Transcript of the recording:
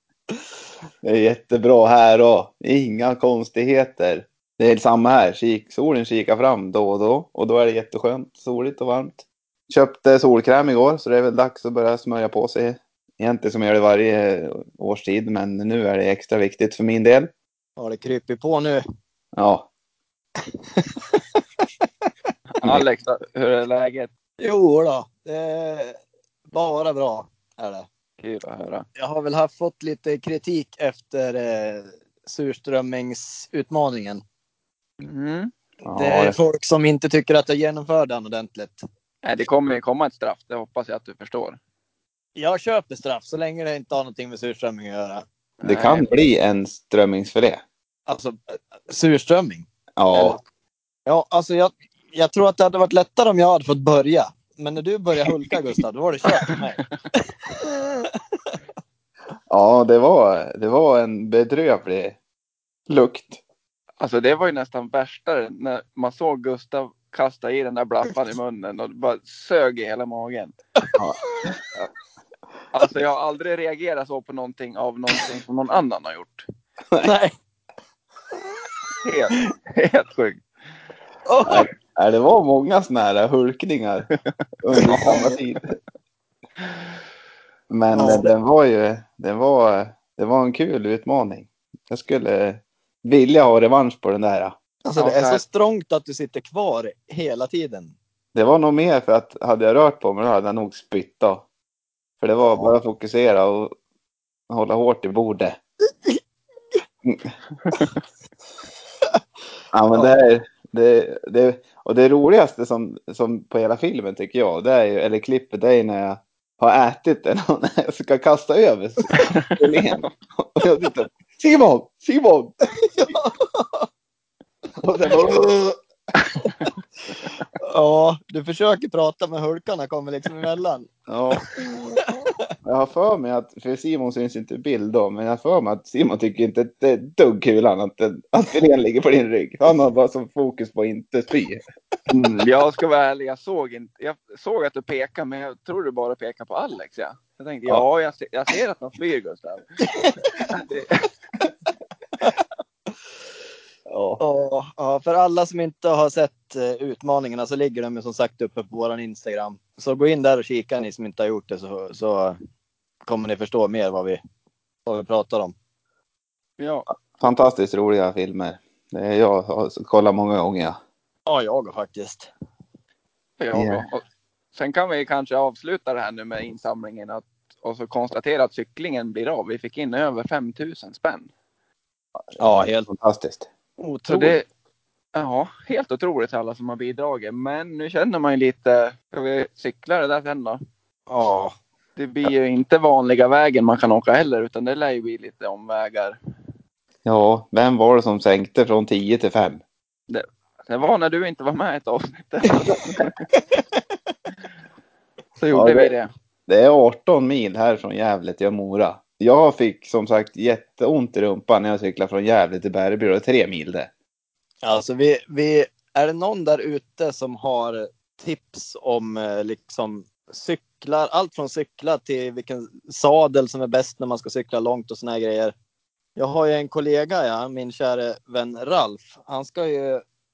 Det är jättebra här då. Inga konstigheter. Det är samma här. Kik, solen kikar fram då och då. Och då är det jätteskönt. Soligt och varmt. Köpte solkräm igår så det är väl dags att börja smörja på sig. Egentligen som jag gör det varje årstid men nu är det extra viktigt för min del. Har det krypit på nu? Ja, Alex, hur är läget? Jo då, det är bara bra är det. Kul att höra. Jag har väl haft, fått lite kritik efter eh, surströmmingsutmaningen. Mm. ja det är folk som inte tycker att jag genomför den ordentligt. Nej, det kommer ju komma ett straff, det hoppas jag att du förstår. Jag köper straff så länge det inte har någonting med surströmming att göra. det kan Nej. bli en strömmingsfilé. Alltså eh, surströmming. Eller- Ja, Ja, alltså jag, jag tror att det hade varit lättare om jag hade fått börja. Men när du började hulka Gustav, då var det kört för mig. ja det, var, det var en bedrövlig lukt. Alltså det var ju nästan värsta när man såg Gustav kasta i den där blappan i munnen och det bara sög i hela magen. Ja. Alltså jag har aldrig reagerat så på någonting av någonting som någon annan har gjort. Nej. Helt, helt sjukt. Åh! Ja, det var många såna här hulkningar under samma tid. Men Ja. eh, den var ju den var, det var en kul utmaning. Jag skulle vilja ha revansch på den där. Alltså det Ja, är där. så strångt att du sitter kvar hela tiden. Det var nog mer för att hade jag rört på mig då hade jag nog spytt då. För det var bara att fokusera och hålla hårt i bordet. Mm. ja, men det, är, det, det, och det roligaste som, som på hela filmen tycker jag, det är ju, eller klippet, det är ju när jag har ätit den och när jag ska kasta över Helene. Och jag sitter Simon! Simon! och sen bara, Ja, du försöker prata men hulkarna kommer liksom emellan. Ja. Jag har för mig att, för Simon syns inte i bild då, men jag har för mig att Simon tycker inte att det är ett dugg kul han att, att filén ligger på din rygg. Han har bara som fokus på att inte spy. Mm, jag ska vara ärlig, jag såg, inte, jag såg att du pekade men jag tror du bara pekar på Alex. Ja. Jag tänkte ja, jag, ser- jag ser att han flyr Gustav. Ja. Ja, ja, för alla som inte har sett eh, utmaningarna så ligger de ju som sagt uppe på våran Instagram. Så gå in där och kika ni som inte har gjort det så, så kommer ni förstå mer vad vi, vad vi pratar om. Ja, Fantastiskt roliga filmer. Det är jag har kollat många gånger. ja. Ja, jag faktiskt. ja. Och sen kan vi kanske avsluta det här nu med insamlingen att, och så konstatera att cyklingen blir av. Vi fick in över 5000 spänn. Ja, helt Fantastiskt. Så otroligt. det, ja, helt otroligt till alla som har bidragit. Men nu känner man ju lite, ska vi cykla det där sen då? Ja. Det blir ju inte vanliga vägen man kan åka heller, utan det lär ju bli lite omvägar. Ja, vem var det som sänkte från 10 till 5? Det var när du inte var med i ett avsnitt. Så gjorde Ja, vi det- det. Det är 18 mil här från Gävle till Mora. Jag fick som sagt jätteont i rumpan när jag cyklade från Gävle till Bärby. Det är tre mil det. Alltså vi, vi, är det någon där ute som har tips om eh, liksom cyklar, allt från cykla till vilken sadel som är bäst när man ska cykla långt och såna här grejer. Jag har ju en kollega, ja, min käre vän Ralf. Han ska ju